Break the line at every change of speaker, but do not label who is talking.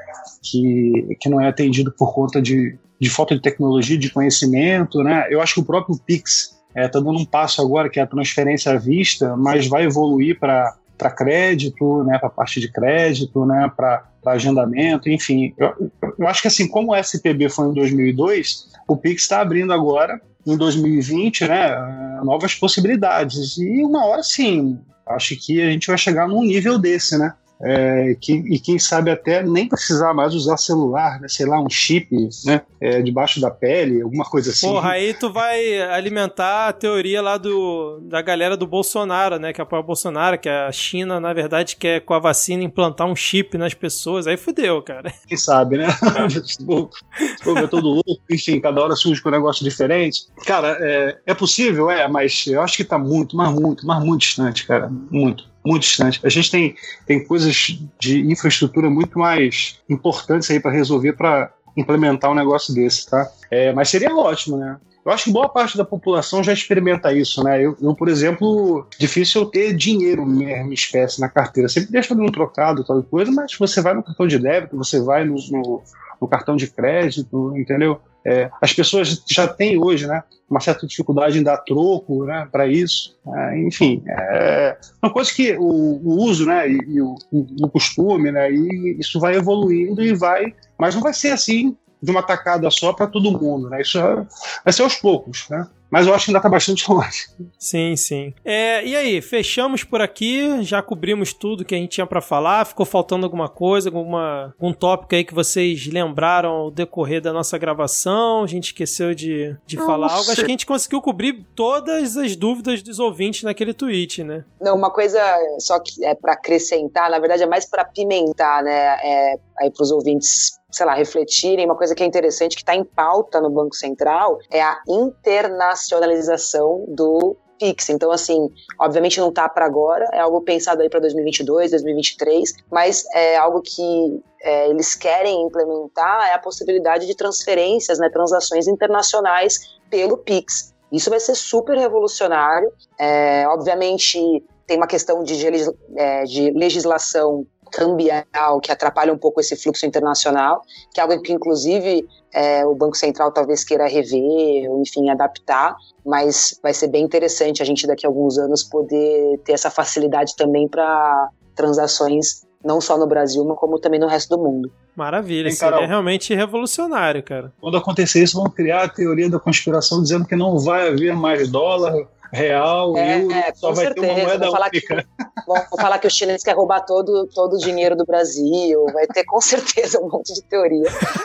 que, que não é atendido por conta de, de falta de tecnologia, de conhecimento, né, eu acho que o próprio Pix está é, tá dando um passo agora que é a transferência à vista, mas vai evoluir para para crédito, né, para parte de crédito, né, para agendamento, enfim. Eu, eu, acho que assim, como o SPB foi em 2002, o Pix está abrindo agora, em 2020, né, novas possibilidades. E uma hora sim, acho que a gente vai chegar num nível desse, né? É, que, e quem sabe até nem precisar mais usar celular, né? sei lá, um chip né? É, debaixo da pele, alguma coisa assim.
Porra, aí tu vai alimentar a teoria lá do, da galera do Bolsonaro, né? Que apoia o Bolsonaro, que a China, na verdade, quer com a vacina implantar um chip nas pessoas. Aí fudeu, cara.
Quem sabe, né? Vou ver todo louco, enfim, cada hora surge com um negócio diferente. Cara, é, é possível, é, mas eu acho que tá muito, mas muito, mas muito distante, cara. Muito muito distante. A gente tem, tem coisas de infraestrutura muito mais importantes aí para resolver para implementar um negócio desse, tá? É, mas seria ótimo, né? Eu acho que boa parte da população já experimenta isso, né? Eu, eu por exemplo, difícil eu ter dinheiro mesmo, espécie, na carteira. Sempre deixa ali um trocado, tal coisa, mas você vai no cartão de débito, você vai no, no, no cartão de crédito, entendeu? É, as pessoas já têm hoje né, uma certa dificuldade em dar troco né, para isso. É, enfim, é uma coisa que o, o uso né, e, e o, o, costume, né, e isso vai evoluindo e vai. Mas não vai ser assim de uma tacada só para todo mundo. Né, isso é, vai ser aos poucos. Né? Mas eu acho que ainda está bastante longe.
Sim, sim. É, e aí, fechamos por aqui, já cobrimos tudo que a gente tinha para falar, ficou faltando alguma coisa, alguma, algum tópico aí que vocês lembraram ao decorrer da nossa gravação, a gente esqueceu de, de falar algo, acho que a gente conseguiu cobrir todas as dúvidas dos ouvintes naquele tweet, né?
Não, uma coisa só que é para acrescentar, na verdade é mais para pimentar, né, é, aí para os ouvintes sei lá, refletirem, uma coisa que é interessante, que está em pauta no Banco Central, é a internacionalização do Pix. Então, assim, obviamente não está para agora, é algo pensado aí para 2022, 2023, mas é algo que é, eles querem implementar é a possibilidade de transferências, né, transações internacionais pelo Pix. Isso vai ser super revolucionário. É, obviamente, tem uma questão de, é, de legislação cambial que atrapalha um pouco esse fluxo internacional, que é algo que, inclusive, é, o Banco Central talvez queira rever, ou, enfim, adaptar, mas vai ser bem interessante a gente, daqui a alguns anos, poder ter essa facilidade também para transações não só no Brasil, mas como também no resto do mundo.
Maravilha, isso é realmente revolucionário, cara.
Quando acontecer isso, vão criar a teoria da conspiração dizendo que não vai haver mais dólar, real, é, euro, é, só vai certeza. ter uma moeda vou falar única. Que,
vão falar que os chineses querem roubar todo, todo o dinheiro do Brasil, vai ter com certeza um monte de teoria.